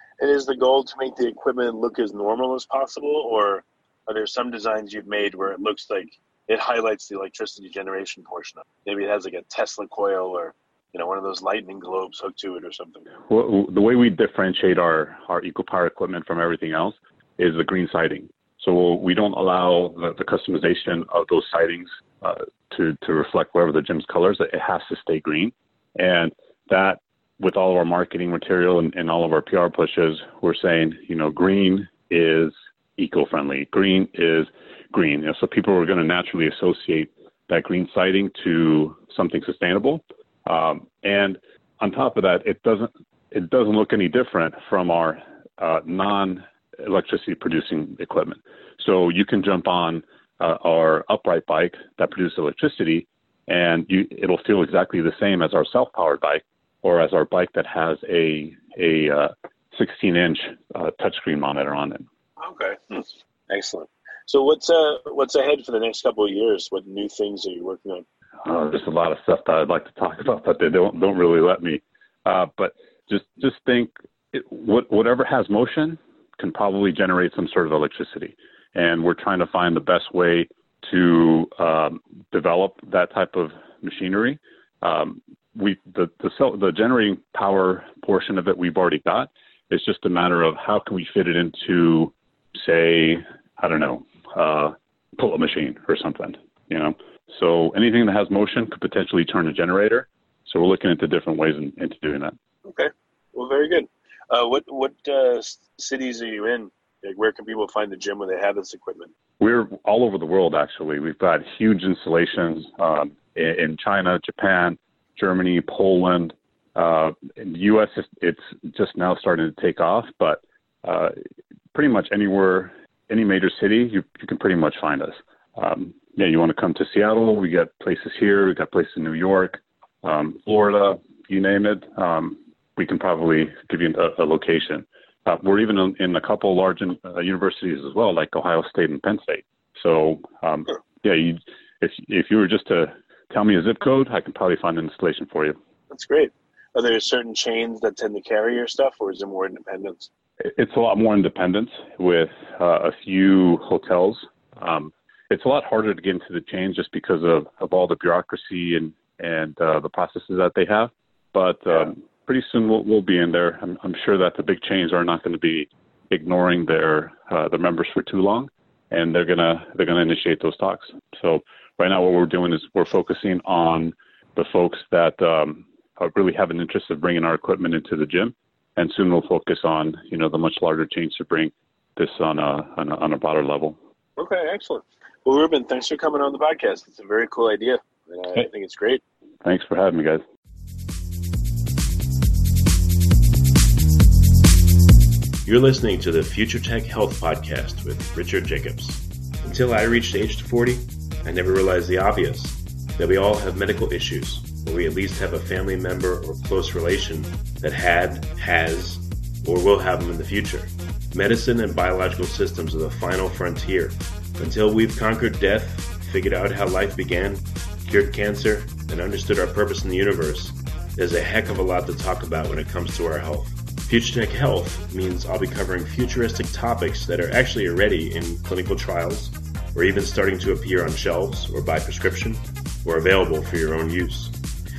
And is the goal to make the equipment look as normal as possible, or are there some designs you've made where it looks like it highlights the electricity generation portion of it? Maybe it has like a Tesla coil or you know one of those lightning globes hooked to it or something. Well, the way we differentiate our our EcoPower equipment from everything else is the green siding. So we don't allow the, the customization of those sidings uh, to to reflect whatever the gym's colors. It has to stay green, and that with all of our marketing material and, and all of our PR pushes, we're saying, you know, green is eco-friendly. Green is green. You know, so people are going to naturally associate that green siding to something sustainable. Um, and on top of that, it doesn't it doesn't look any different from our uh, non electricity producing equipment. So you can jump on uh, our upright bike that produces electricity, and you, it'll feel exactly the same as our self powered bike or as our bike that has a a uh, 16 inch uh, touchscreen monitor on it. Okay, hmm. excellent. So what's uh what's ahead for the next couple of years? What new things are you working on? Uh, there's a lot of stuff that I'd like to talk about, but they don't don't really let me. Uh, but just just think, it, what, whatever has motion can probably generate some sort of electricity, and we're trying to find the best way to um, develop that type of machinery. Um, we the the, cell, the generating power portion of it we've already got. It's just a matter of how can we fit it into, say, I don't know, uh, pull-up machine or something. You know, so anything that has motion could potentially turn a generator. So we're looking into different ways in, into doing that. Okay, well, very good. Uh, what what uh, cities are you in? Like, where can people find the gym when they have this equipment? We're all over the world. Actually, we've got huge installations um, in, in China, Japan, Germany, Poland. Uh, in the U.S., it's just now starting to take off, but uh, pretty much anywhere, any major city, you, you can pretty much find us. Um, yeah, you want to come to Seattle? We got places here. We got places in New York, um, Florida, you name it. Um, we can probably give you a, a location. Uh, we're even in, in, a couple large uh, universities as well, like Ohio State and Penn State. So, um, yeah, you, if if you were just to tell me a zip code, I can probably find an installation for you. That's great. Are there certain chains that tend to carry your stuff, or is it more independence? It's a lot more independence with uh, a few hotels. Um, it's a lot harder to get into the chains just because of, of all the bureaucracy and and uh, the processes that they have. But um, pretty soon we'll, we'll be in there. I'm, I'm sure that the big chains are not going to be ignoring their uh, their members for too long, and they're gonna they're gonna initiate those talks. So Right now, what we're doing is we're focusing on the folks that um, really have an interest of bringing our equipment into the gym, and soon we'll focus on you know the much larger change to bring this on a, on a, on a broader level. Okay, excellent. Well, Ruben, thanks for coming on the podcast. It's a very cool idea, and I hey. think it's great. Thanks for having me, guys. You're listening to the Future Tech Health Podcast with Richard Jacobs. Until I reached age 40, I never realized the obvious that we all have medical issues, or we at least have a family member or close relation that had, has, or will have them in the future. Medicine and biological systems are the final frontier. Until we've conquered death, figured out how life began, cured cancer, and understood our purpose in the universe, there's a heck of a lot to talk about when it comes to our health. Future Tech Health means I'll be covering futuristic topics that are actually already in clinical trials, or even starting to appear on shelves or by prescription, or available for your own use.